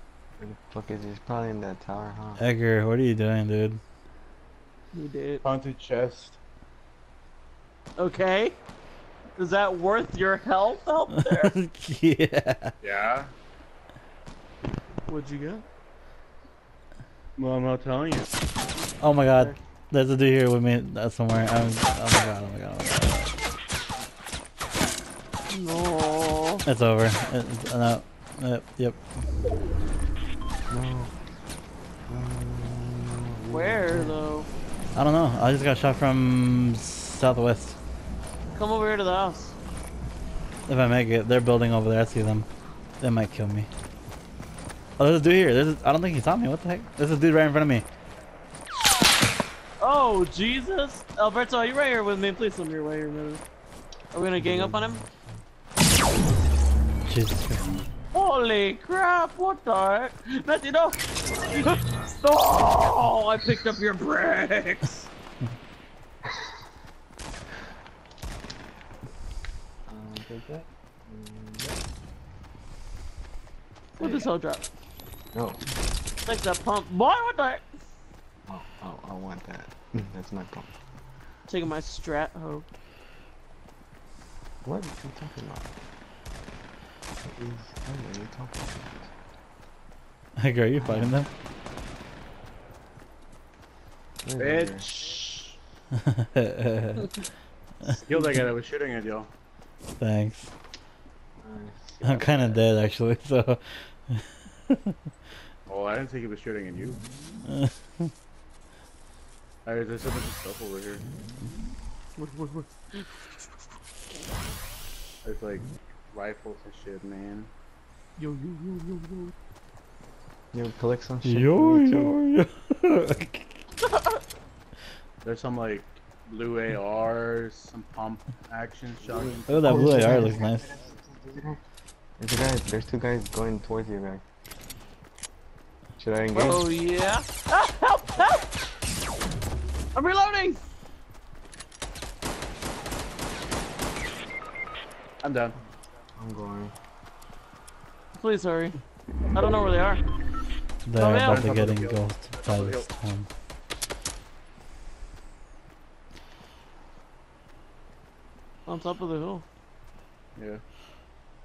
Where the fuck is he? He's probably in that tower, huh? Edgar, what are you doing, dude? We did. Haunted chest. Okay. Is that worth your health out there? yeah. Yeah. What'd you get? Well, I'm not telling you. Oh my god. There's a dude here with me uh, somewhere. I'm, oh my god, oh my god, oh my god. No. It's over. It's, no. Yep, yep. No. Where though? I don't know. I just got shot from southwest. Come over here to the house. If I make it, they're building over there. I see them. They might kill me. Oh, there's a dude here. There's a, I don't think he saw me. What the heck? There's a dude right in front of me. Oh Jesus! Alberto, are you right here with me? Please tell me you're right here, man. Are we gonna gang up on him? Jesus Christ. Holy crap! What the heck? Matthew, no! oh, I picked up your bricks. Um, take that. What this hell drop? No. Take that pump, boy. What the heck? Oh, oh, I want that. Mm. That's my pump. Taking my strat hoe. What are you talking about? What is what are you talking about? Edgar, are you fighting them? Bitch! Edgar? Thanks. Killed that guy that was shooting at y'all. Nice. I'm kind of dead actually, so. Oh, I didn't think he was shooting at you. Alright, there's a bunch of stuff over here. What, what, what? There's like rifles and shit, man. Yo, yo, yo, yo, yo. You collect some shit. yo, from me, too? yo, yo. There's some like blue ARs, some pump action shotgun. Oh, that blue AR looks there's a guy, nice. There's a guy. There's two guys going towards you, guys. Should I engage? Oh yeah. Ah, help! Help! I'm reloading. I'm done. I'm going. Please hurry. I don't know where they are. They're Oh, about to get of the hill. engulfed by this time. On top of the hill. Yeah.